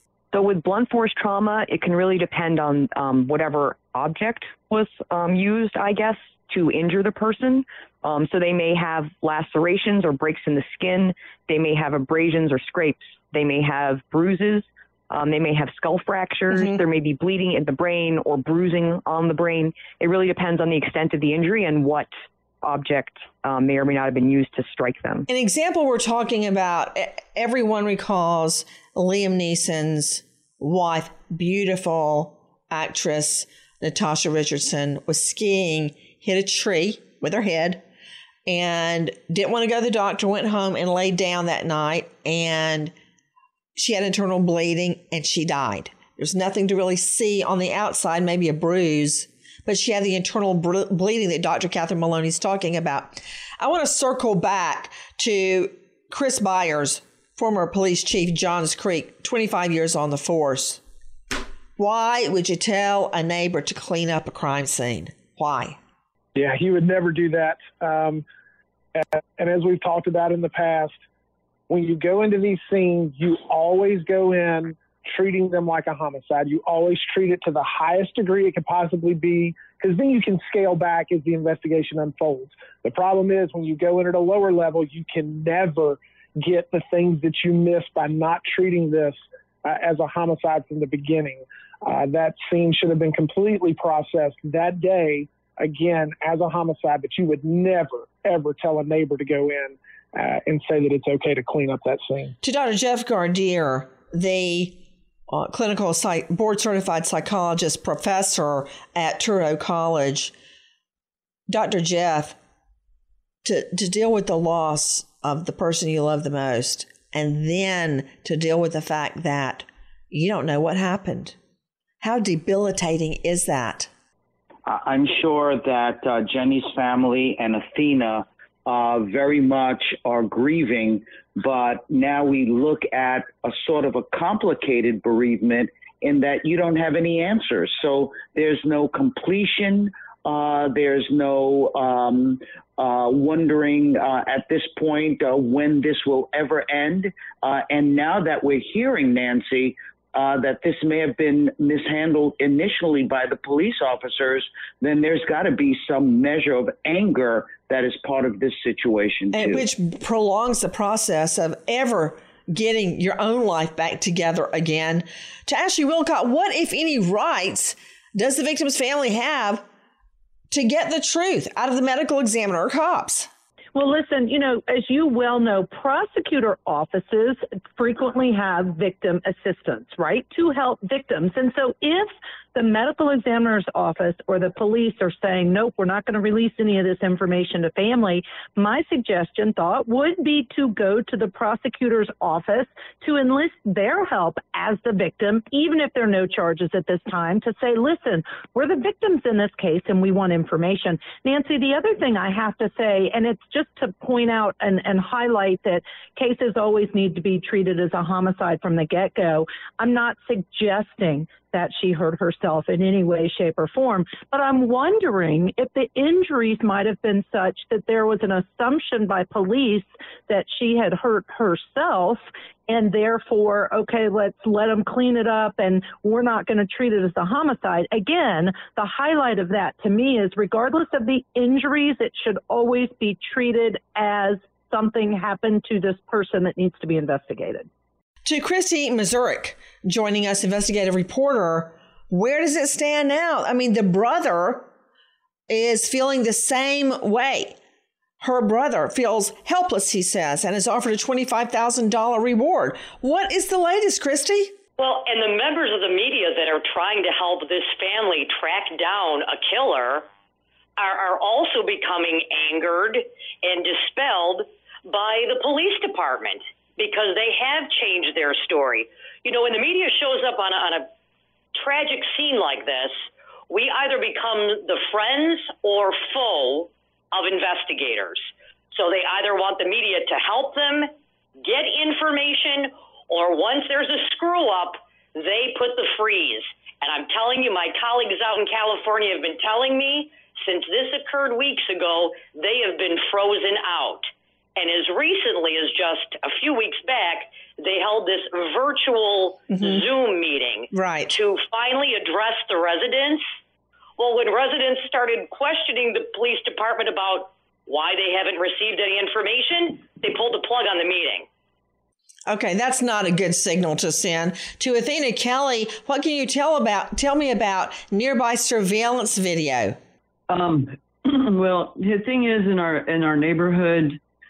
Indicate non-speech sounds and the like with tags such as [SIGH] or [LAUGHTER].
So with blunt force trauma, it can really depend on um, whatever object was um, used, I guess, to injure the person. Um, so they may have lacerations or breaks in the skin. They may have abrasions or scrapes. They may have bruises. Um, they may have skull fractures. There may be bleeding in the brain or bruising on the brain. It really depends on the extent of the injury and what object um, may or may not have been used to strike them. An example we're talking about, everyone recalls Liam Neeson's wife, beautiful actress Natasha Richardson, was skiing, hit a tree with her head, and didn't want to go to the doctor, went home and laid down that night, and she had internal bleeding and she died. There's nothing to really see on the outside, maybe a bruise, but she had the internal ble- bleeding that Dr. Catherine Maloney is talking about. I want to circle back to Chris Byers, former police chief Johns Creek, 25 years on the force. Why would you tell a neighbor to clean up a crime scene? Why? Yeah, he would never do that. Um, and, as we've talked about in the past, when you go into these scenes, you always go in treating them like a homicide. You always treat it to the highest degree it could possibly be, because then you can scale back as the investigation unfolds. The problem is when you go in at a lower level, you can never get the things that you miss by not treating this uh, as a homicide from the beginning. Uh, that scene should have been completely processed that day, again, as a homicide, but you would never, ever tell a neighbor to go in uh, and say that it's okay to clean up that scene. To Dr. Jeff Gardere, the uh, clinical psych- board certified psychologist professor at Touro College, Dr. Jeff, to, to deal with the loss of the person you love the most, and then to deal with the fact that you don't know what happened. How debilitating is that? I'm sure that uh, Jenny's family and Athena uh, very much are grieving, but now we look at a sort of a complicated bereavement in that you don't have any answers. So there's no completion. Uh, there's no um, uh, wondering uh, at this point uh, when this will ever end. Uh, and now that we're hearing, Nancy, uh, that this may have been mishandled initially by the police officers, then there's got to be some measure of anger that is part of this situation, which prolongs the process of ever getting your own life back together again. To Ashley Willcott, what, if any, rights does the victim's family have to get the truth out of the medical examiner or cops? Well, listen, you know, as you well know, prosecutor offices frequently have victim assistants, right, to help victims. And so if the medical examiner's office or the police are saying, nope, we're not going to release any of this information to family, my suggestion thought would be to go to the prosecutor's office to enlist their help as the victim, even if there are no charges at this time, to say, listen, we're the victims in this case and we want information. Nancy, the other thing I have to say, and it's just to point out and, and highlight that cases always need to be treated as a homicide from the get go. I'm not suggesting that she hurt herself in any way, shape, or form. But I'm wondering if the injuries might have been such that there was an assumption by police that she had hurt herself and therefore, okay, let's let them clean it up and we're not going to treat it as a homicide. Again, the highlight of that to me is regardless of the injuries, it should always be treated as something happened to this person that needs to be investigated. To Christy Mazurek, joining us, investigative reporter, where does it stand now? I mean, the brother is feeling the same way. Her brother feels helpless, he says, and is offered a $25,000 reward. What is the latest, Christy? Well, and the members of the media that are trying to help this family track down a killer are, are also becoming angered and dispelled by the police department because they have changed their story. You know, when the media shows up on a, on a tragic scene like this, we either become the friends or foe of investigators. So they either want the media to help them get information, or once there's a screw up, they put the freeze. And I'm telling you, my colleagues out in California have been telling me since this occurred weeks ago, they have been frozen out. And as recently as just a few weeks back, they held this virtual mm-hmm. Zoom meeting right. to finally address the residents. Well, when residents started questioning the police department about why they haven't received any information, they pulled the plug on the meeting. Okay, that's not a good signal to send. To Athena Kelly, what can you tell about tell me about nearby surveillance video? Um, [CLEARS THROAT] well, the thing is in our in our neighborhood,